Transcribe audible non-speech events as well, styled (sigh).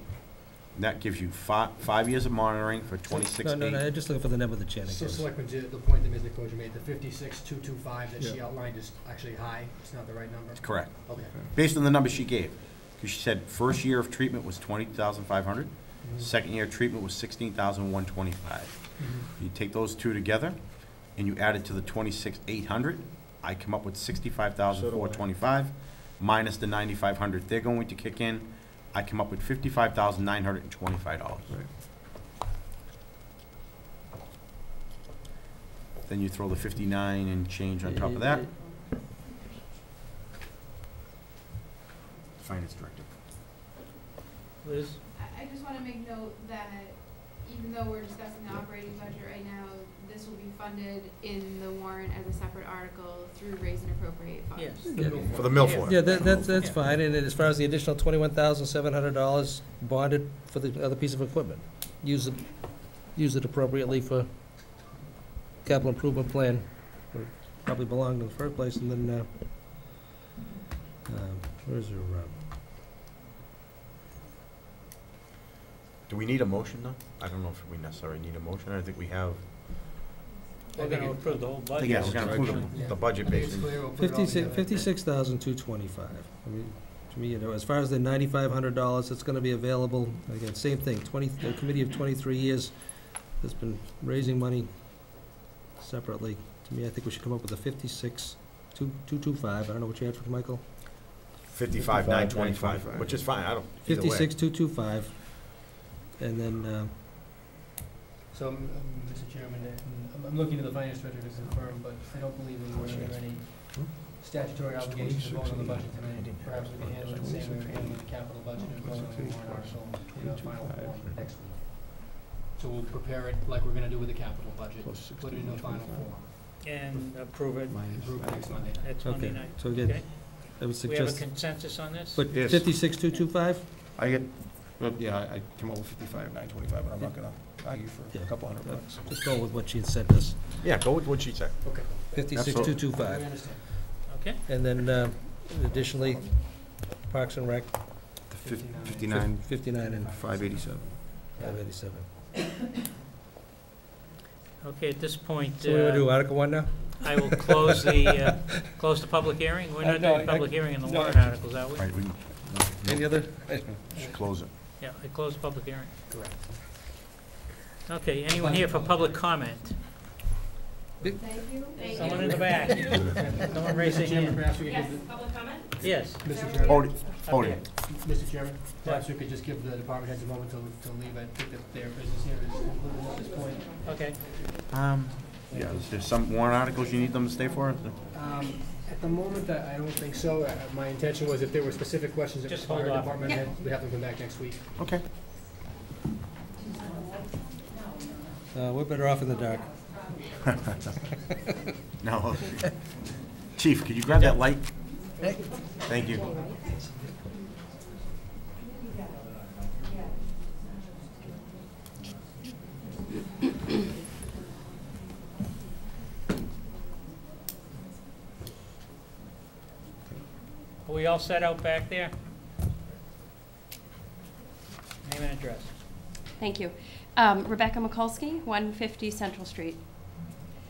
That gives you fi- five years of monitoring for twenty-six no, no, no, eight. I'm just looking for the number that Janet So gives. Selectman, did- the point that Ms. Nicoja made, the fifty-six, two, two, five that she Yeah. outlined is actually high, it's not the right number? Correct, Okay. based on the number she gave, because she said first year of treatment was twenty thousand five hundred, second year of treatment was sixteen thousand one twenty-five. Mm-hmm. You take those two together, and you add it to the twenty-six eight hundred, I come up with sixty-five So thousand do I. four twenty-five, minus the ninety-five hundred they're going to kick in, I come up with fifty-five thousand nine hundred and twenty-five dollars. Right. Then you throw the fifty-nine and change on top of that. Finance director. Liz? I, I just wanna make note that even though we're discussing the operating budget right now, this will be funded in the warrant as a separate article through raise and appropriate funds. For the milfoil. Yeah, that, that's, that's fine, and then as far as the additional twenty-one thousand, seven hundred dollars bonded for the other piece of equipment, use it, use it appropriately for capital improvement plan, where it probably belonged in the first place, and then, uh, um, where's your, um, Do we need a motion though? I don't know if we necessarily need a motion, I think we have. We're gonna approve the whole budget. Yeah, we're gonna approve the- Yeah. the budget based on- Fifty-six, fifty-six thousand two twenty-five. I mean, to me, you know, as far as the ninety-five hundred dollars that's gonna be available, again, same thing, twenty, the committee of twenty-three years has been raising money separately. To me, I think we should come up with a fifty-six, two, two, two, five. I don't know what you had for Michael? Fifty-five, nine twenty-five, 55,925. which is fine, I don't, either way. Fifty-six, two, two, five. And then, uh, So, um, Mr. Chairman, uh, I'm, I'm looking to the finance director to confirm, but I don't believe we were under any statutory obligation to vote on the budget tonight. Perhaps we can handle it the same way we handled the capital budget and vote on the warrant article in a final form next week. So we'll prepare it like we're gonna do with the capital budget, put it in a final form, And approve it, approve it next Monday. that's Monday okay, night. so Okay. again, I would We have a suggest, consensus on this? but Yes. fifty-six, two, two, five? I get, well, yeah, I I came up with fifty-five, nine twenty-five, but I'm not gonna argue for a Yeah. couple hundred bucks. Just go with what she had sent us, Yeah, go with what she said. Okay. fifty-six, two, two, We five. understand. Okay, And then um, additionally, Parks and Rec, Fifty-nine, fifty-nine and five eighty-seven. five eighty-seven. okay, at this point, So we want to do uh, Article One now? I will close the, (laughs) uh, close the public hearing. We're Uh, not no, doing I- public hearing on the no, warrant I- articles, are we? Right, we can- no, Any other? we should close it. Yeah, I closed the public hearing. Correct. Okay, anyone here for public comment? Thank you. Someone in the back? oh, No one raised their Mr. Chairman, hand? perhaps we could Yes, give public comment? Yes. the- Is Mr. that Chairman, what Hold it, up hold there. it. Mr. Chairman, perhaps we could just give the department heads a moment to, to leave. I think that their business here is concluded at this point. Okay, Um, yeah, is there some warrant articles you need them to stay for? Um, At the moment, I I don't think so. Uh, My intention was if there were specific questions that Just required hold off. department head, we have them come back next week. Okay. Uh, We're better off in the dark. (laughs) No. Chief, could you grab that light? Thank you. are we all set out back there? Name and address. Thank you. Um, Rebecca Mikulski, 150 Central Street.